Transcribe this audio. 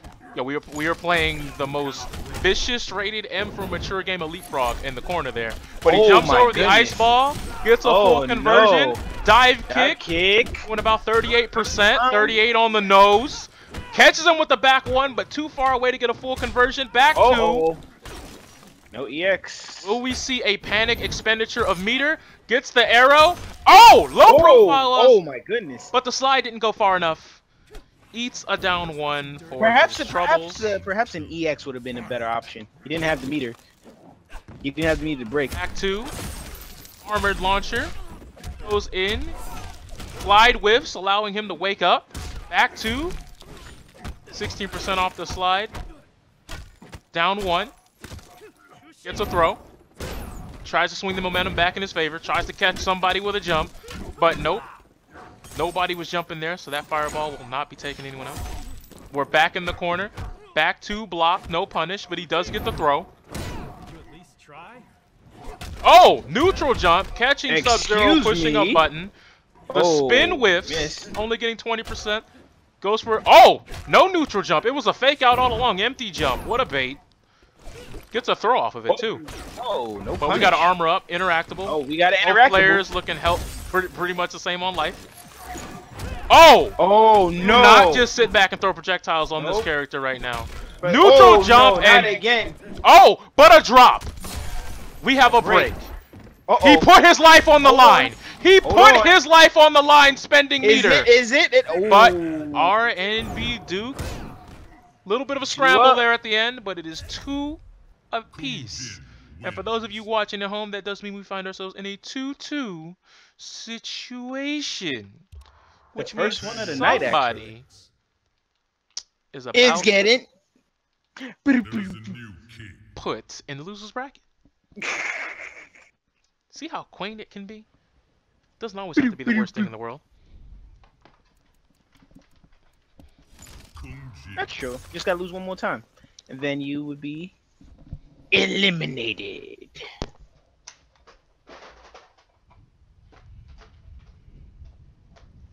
Yo, we are, we are playing the most vicious rated M for mature game Elite Frog in the corner there. But he Oh jumps over the ice ball, gets a Oh, full conversion, no. dive kick, kick. went about 38%, Um. 38 on the nose. Catches him with the back one, but too far away to get a full conversion. Back two. Oh. No EX. Will we see a panic expenditure of meter? Gets the arrow. Oh, low profile. us, oh my goodness. But the slide didn't go far enough. Eats a down one for Perhaps, his perhaps, uh, perhaps an EX would have been a better option. He didn't have the meter. He didn't have the meter to break. Back two. Armored launcher. Goes in. Slide whiffs, allowing him to wake up. Back two. 16% off the slide. Down one. Gets a throw. Tries to swing the momentum back in his favor. Tries to catch somebody with a jump. But nope. Nobody was jumping there, so that fireball will not be taking anyone out. We're back in the corner. Back two, block, no punish, but he does get the throw. Oh, neutral jump, catching Sub-Zero, Excuse pushing a button. The Oh, spin whiffs, miss. only getting 20%. Goes for, oh, no neutral jump. It was a fake out all along, empty jump. What a bait. Gets a throw off of it, too. Oh, no But we got to armor up, interactable. Oh, we got to Both interact. players looking help, pretty, pretty much the same on life. Oh! Oh Do no! Not just sit back and throw projectiles on this character right now. But- neutral oh, jump no, and again. oh, but a drop. We have a break. Break. Uh He oh. put his life on the Hold on. line. He Hold put on. his life on the line spending Is meter. it? Is it? it oh. but RNB Duke, little bit of a scramble there at the end, but it is two apiece. And for those of you watching at home, that does mean we find ourselves in a 2-2 situation. Which first one of the night, somebody is about It's getting. There is a new king. put in the loser's bracket. See how quaint it can be? Doesn't always have to be the worst thing in the world. That's true. You Just gotta lose one more time, and then you would be eliminated.